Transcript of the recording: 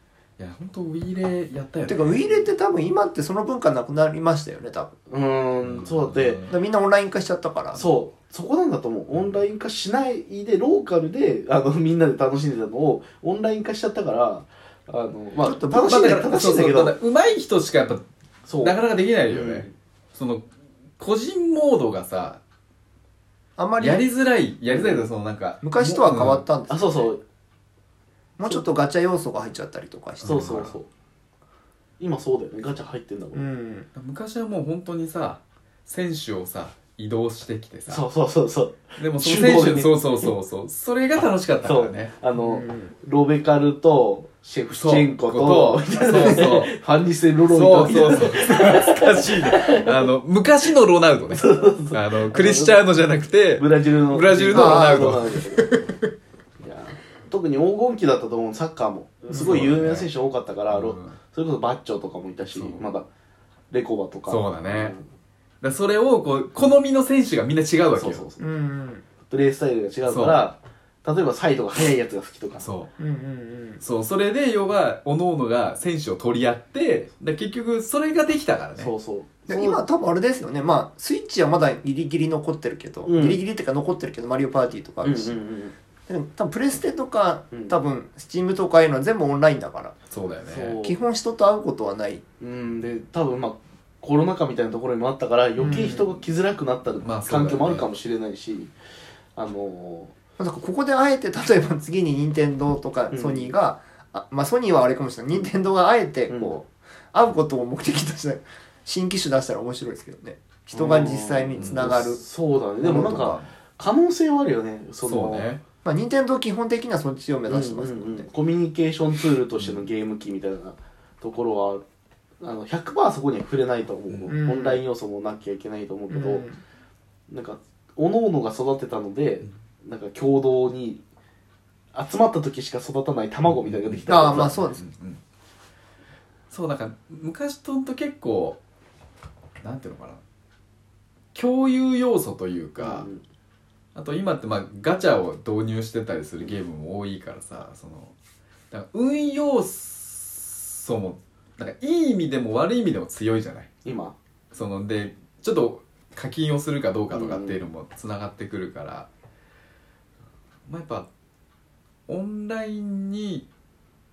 いや本当ウィーレやったよん、てねかウィーレって多分今ってその文化なくなりましたよね多分うーんそうだってだからみんなオンライン化しちゃったからそうそこなんだと思うオンライン化しないでローカルであの みんなで楽しんでたのをオンライン化しちゃったからあのまあちょっと楽しいんだ楽しいんだけどうまい人しかやっぱそうなかなかできないよね、うんその個人モードがさあんまりやりづらいやりづらいとそのなんか昔とは変わったんですあよそうそうもうちょっとガチャ要素が入っちゃったりとかしてそうそうそう今そうだよねガチャ入ってんだもんうん昔はもう本当にさ選手をさ移動してきてさそうそうそうそうでもその選中央手、にそうそうそうそうそれが楽しかったかそらう ねあの、うんロベカルとシェフチェンコと そうそうそうファンニセ・ロロイそとうそうそう懐かしいねあの昔のロナウドねあのクリスチャーノじゃなくてブラジルのブラジルのロナウドあードいや特に黄金期だったと思うサッカーもすごい有名な選手多かったから、ロうんそれこそバッチョとかもいたしそうまだレコバとかそうだねだそれをこう好みの選手がみんな違ううんわけそうよそうそううんうんプレースタイルが違うから例えばサイドが速いやつが好きとかそううんうんそうそれで要は各々が選手を取り合ってだ結局それができたからねそうそうで今多分あれですよねまあスイッチはまだギリギリ残ってるけど、うんギリギリっていうか残ってるけどマリオパーティーとかあうんうるんし、うんでも多分プレステとか、うん多分スチームとかああいうのは全部オンラインだからそうだよそうね基本人と会うことはないうんで多分まあコロナ禍みたいなところにもあったから余計人が来づらくなったまあそうだよ環ね境もあるかもしれないし、あのなんかここであえて 例えば次に任天堂とかうんソニーが、あまあソニーはあれかもしれない任天堂があえてこう、会うことを目的としない新機種出したら面白いですけどね人が実際につながる、そうだねでもなんか可能性はあるよねそそのうねまあ任天堂基本的にはそっちを目うんう指してますもんね、んうんコミュニケーションツールとしてのゲーム機みたいなところはあの100%そこには触れないと思う、うんオンライン要素もなきゃいけないと思うけど、うんなんか各々が育てたので、なんか共同に集まった時しか育たない卵みたいなのができたああまあそうですうんうんそうなんか昔とんと結構なんていうのかな共有要素というか、うんあと今ってまあガチャを導入してたりするゲームも多いからさそのだから運要素もなんかいい意味でも悪い意味でも強いじゃない今そのでちょっと課金をするかどうかとかっていうのもつながってくるから、まあやっぱオンラインに